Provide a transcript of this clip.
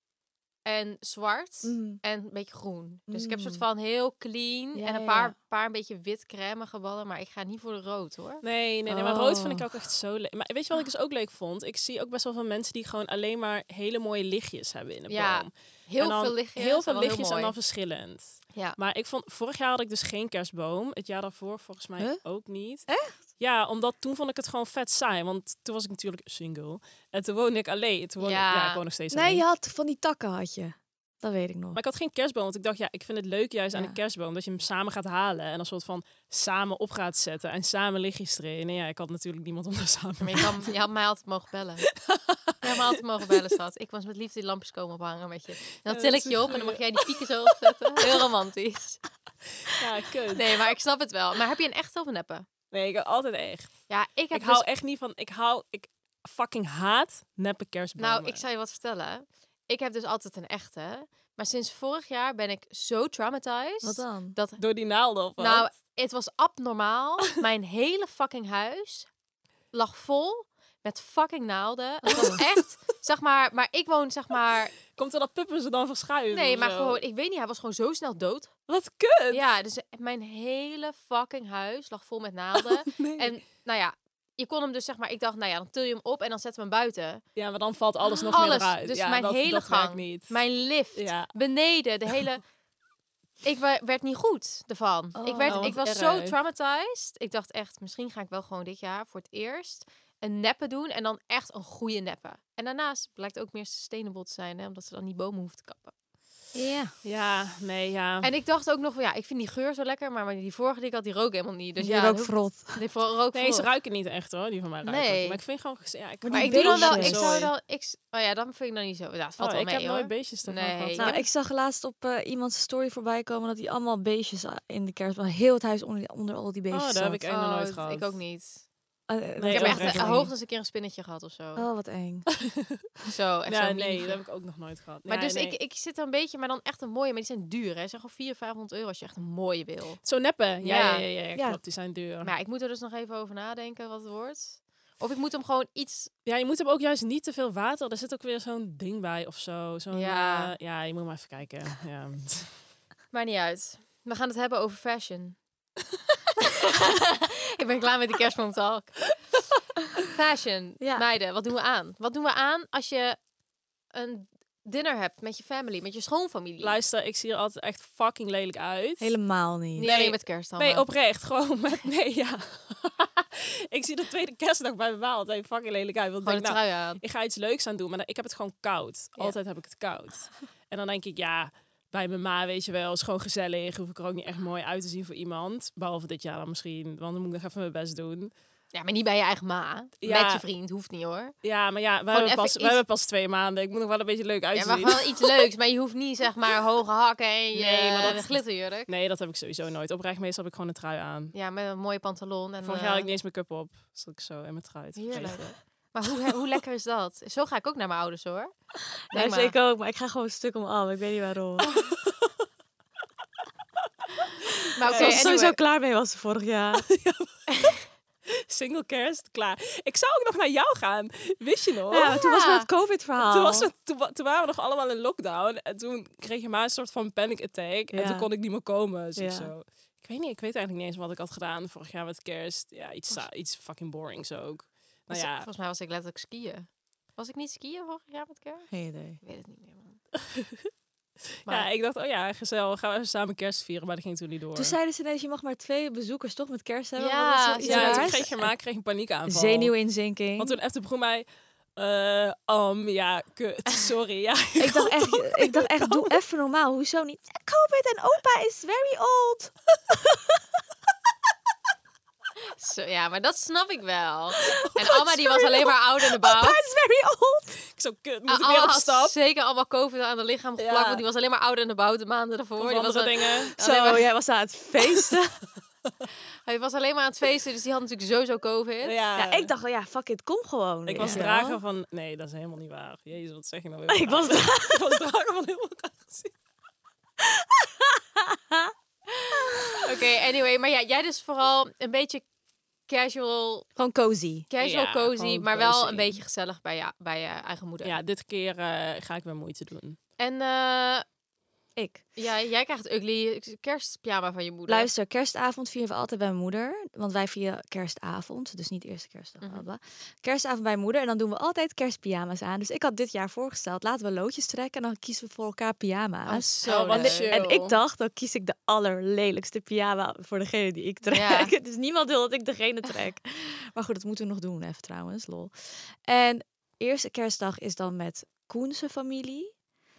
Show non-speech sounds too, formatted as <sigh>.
en zwart Mhm. en een beetje groen. Dus ik heb een soort Mm. van heel clean Ja, en een ja, paar, ja. paar een beetje wit crème ballen. Maar ik ga niet voor de rood hoor. Nee, nee, nee, maar rood vind ik Oh. ook echt zo leuk. Maar weet je wat ik dus ook leuk vond? Ik zie ook best wel veel mensen die gewoon alleen maar hele mooie lichtjes hebben in een Ja, boom. Heel En dan veel lichtjes. Heel en veel dan heel lichtjes en mooi. dan verschillend. <laughs> Ja. Maar ik vond, vorig jaar had ik dus geen kerstboom. Het jaar daarvoor volgens mij Huh? ook niet. Echt? Ja, omdat toen vond ik het gewoon vet saai. Want toen was ik natuurlijk single. En toen woonde ik alleen. Toen woonde Ja. Ik, ja, ik woon nog steeds alleen. Nee, je had van die takken had je. Dat weet ik nog. Maar ik had geen kerstboom, want ik dacht, ja, ik vind het leuk juist aan Ja. een kerstboom. Dat je hem samen gaat halen en een soort van samen op gaat zetten. En samen lichtjes trainen. Ja, ik had natuurlijk niemand om daar samen Maar je, kan, je had mij altijd mogen bellen. Je had mij altijd mogen <laughs> bellen, schat. Ik was met liefde die lampjes komen ophangen met je. En dan Ja, til dat ik is je een op en dan mag goeie. jij die pieken zo opzetten. <laughs> Heel romantisch. Ja, <laughs> kut. Nee, Nee, maar ik snap het wel. Maar heb je een echte of een neppe? ik had altijd echt. Ja, ik Ik, heb dus- hou echt niet van... Ik hou... Ik fucking haat neppe kerstbomen. Nou, ik zal je wat vertellen. Ik heb dus altijd een echte. Maar sinds vorig jaar ben ik zo traumatized. Wat dan? Dat, Door die naalden of wat? nou, het was abnormaal. Mijn hele fucking huis lag vol met fucking naalden. Het was echt, zeg maar, maar ik woon, zeg maar... Komt er dat puppen ze dan verschuiven? Nee, of maar zo? gewoon, ik weet niet, hij was gewoon zo snel dood. Wat kut! Ja, dus mijn hele fucking huis lag vol met naalden. Nee. En nou ja, je kon hem dus zeg maar, ik dacht, nou ja, dan til je hem op en dan zetten we hem buiten. Ja, maar dan valt alles nog meer Alles, eruit. dus ja, mijn dat, hele dat werkt gang, niet. Mijn lift, Ja. beneden, de <laughs> hele... Ik wa- werd niet goed ervan. ik, werd, Oh, ik was wat zo erg. traumatized. Ik dacht echt, misschien ga ik wel gewoon dit jaar voor het eerst een neppen doen. En dan echt een goede neppen. En daarnaast blijkt ook meer sustainable te zijn. Hè, omdat ze dan niet bomen hoeven te kappen. Ja. Ja, nee, ja. En ik dacht ook nog van, ja, ik vind die geur zo lekker. Maar die vorige die ik had, die rook helemaal niet. Dus Dus ja, ja, dan ook hoef- vrot. Die voor rook Nee, ze voor. ruiken niet echt hoor, die van mij ruiken. Nee. ook. Maar ik vind gewoon... Ja, ik, Maar Maar Die ik doe dan wel, ik beestjes. zou dan, ik, s- oh ja, dan vind ik dan niet zo. Ja, het valt Oh, wel ik mee heb hoor. nooit beestjes ervan Nee. gehad. Ik Nou, heb- ik zag laatst op eh, iemands story voorbij komen dat hij allemaal beestjes a- in de kerst, wel heel het huis onder, onder al die beestjes. Oh, daar heb ik zat. echt nog Oh, nooit dat- gehad. Ik ook niet. Eh, eh, dat Nee, ik ook heb echt niet. eh, hoogstens een keer een spinnetje gehad of zo. Oh, wat <laughs> eng. Zo, echt Ja, nee, zo'n mini. dat heb ik ook nog nooit gehad. Maar Ja, dus nee. ik, ik zit er een beetje, maar dan echt een mooie. Maar die zijn duur, hè. Ze zijn gewoon 400, 500 euro als je echt een mooie wil. Zo neppen. Ja, Ja. ja, ja, ja, ja, Ja. klopt. Die zijn duur. Maar ja, ik moet er dus nog even over nadenken wat het wordt. Of ik moet hem gewoon iets... Ja, je moet hem ook juist niet te veel water. Er zit ook weer zo'n ding bij of zo. Zo'n, Ja. ja. ja, je moet maar even kijken. Ja. <laughs> Maar niet uit. We gaan het hebben over <laughs> fashion. ik ben klaar met de kerstboomtalk. Fashion. Ja. Meiden, wat doen we aan? Wat doen we aan als je een dinner hebt met je family, met je schoonfamilie? Luister, ik zie er altijd echt fucking lelijk uit. Helemaal niet. Niet Nee. alleen met kerst dan. Nee, maar. oprecht. Gewoon met... <laughs> Nee, ja. ik zie de tweede kerstdag bij me wel altijd fucking lelijk uit. Want ik Gewoon denk, een nou, trui aan. ik ga iets leuks aan doen, maar dan- ik heb het gewoon koud. Ja. Altijd heb ik het <laughs> koud. En dan denk ik, ja, bij mijn ma weet je wel, is gewoon gezellig. Hoef ik er ook niet echt mooi uit te zien voor iemand. Behalve dit jaar dan misschien, want dan moet ik nog even mijn best doen. Ja, maar niet bij je eigen ma. Ja. Met je vriend, hoeft niet hoor. Ja, maar ja, we, even hebben pas, iets- we hebben pas twee maanden. Ik moet nog wel een beetje leuk Ja, uitzien. maar wel iets leuks, maar je hoeft niet zeg maar hoge hakken en je Nee, maar dat- een glitterjurk. Nee, dat heb ik sowieso nooit. Oprecht, meestal heb ik gewoon een trui aan. Ja, met een mooie pantalon. En, Vorig eh, jaar had ik niet eens make-up op. Zat ik zo in mijn trui. te Heerlijk. vreten. Maar hoe, hoe lekker is dat? Zo ga ik ook naar mijn ouders hoor. Ja, Denk dus maar. ik ook, maar ik ga gewoon een stuk om af. Ik weet niet waarom. Oh, Maar ik oké, was anyway. sowieso klaar mee was ze vorig jaar. <laughs> Oh. Single kerst, klaar. Ik zou ook nog naar jou gaan. Wist je nog? Ja, maar toen was Ja. Oh. wel het COVID-verhaal. Oh. Toen, was het, toen, wa- toen waren we nog allemaal in lockdown. En toen kreeg je maar een soort van panic attack. En Ja. toen kon ik niet meer komen. Dus ik Ja. zo. Ik weet niet, ik weet eigenlijk niet eens wat ik had gedaan vorig jaar met kerst. Ja, iets, sa- iets fucking borings ook. Nou Was- ja, Volgens mij was ik letterlijk skiën. Was ik niet skiën vorig jaar met kerst? Geen idee. Ik weet het niet meer, <laughs> man. ja, Maar- ik dacht, oh ja, gezellig. Gaan we even samen kerst vieren. Maar dat ging toen niet door. Toen zeiden ze ineens, je mag maar twee bezoekers toch met kerst hebben? Ja, want dat is wel iets ja, toen raars. kreeg je maar kreeg een paniekaanval. Zenuwinzinking. Want toen de broer mij... eh um, ja, kut, sorry. Ja, Ik dacht echt, ik dacht echt doe even normaal. Hoezo niet? Ja, COVID en opa is very old. Zo, ja, maar dat snap ik <laughs> wel. Oh, en Alma die was alleen maar oud en de bouw. Opa is very old. <laughs> ik zo, kut, moet Oh, ik Alma weer op had stap? zeker allemaal COVID aan de lichaam geplakt, Ja. want die was alleen maar oud en de bouw de maanden daarvoor. Of Die was, andere al- dingen. alleen maar- Zo, jij was aan het feesten. hij was alleen maar aan het feesten, dus die had natuurlijk sowieso COVID. Ja. Ja, ik dacht wel, ja, fuck it, kom gewoon. Ik weet was je wel. drager van... Nee, dat is helemaal niet waar. Jezus, wat zeg je nou weer? Ik was ik was drager van heel veel aangezien. Oké, anyway, maar ja, jij dus vooral een beetje casual, Gewoon cozy. casual Ja, cozy, gewoon maar wel cozy. een beetje gezellig bij je, bij je eigen moeder. Ja, dit keer eh, ga ik mijn moeite doen. En eh, Ik. ja, jij krijgt ugly kerstpyjama van je moeder. Luister, kerstavond vieren we altijd bij mijn moeder. Want wij vieren kerstavond, dus niet eerste kerstdag. bla, Mhm. bla. Kerstavond bij mijn moeder en dan doen we altijd kerstpyjama's aan. Dus ik had dit jaar voorgesteld, laten we loodjes trekken en dan kiezen we voor elkaar pyjama's. Oh, zo Oh, wat leuk. chill. ah, En ik dacht, dan kies ik de allerlelijkste pyjama voor degene die ik trek. <laughs> dus niemand wil dat ik degene trek. <laughs> maar goed, dat moeten we nog doen even trouwens, lol. En eerste kerstdag is dan met Koense familie.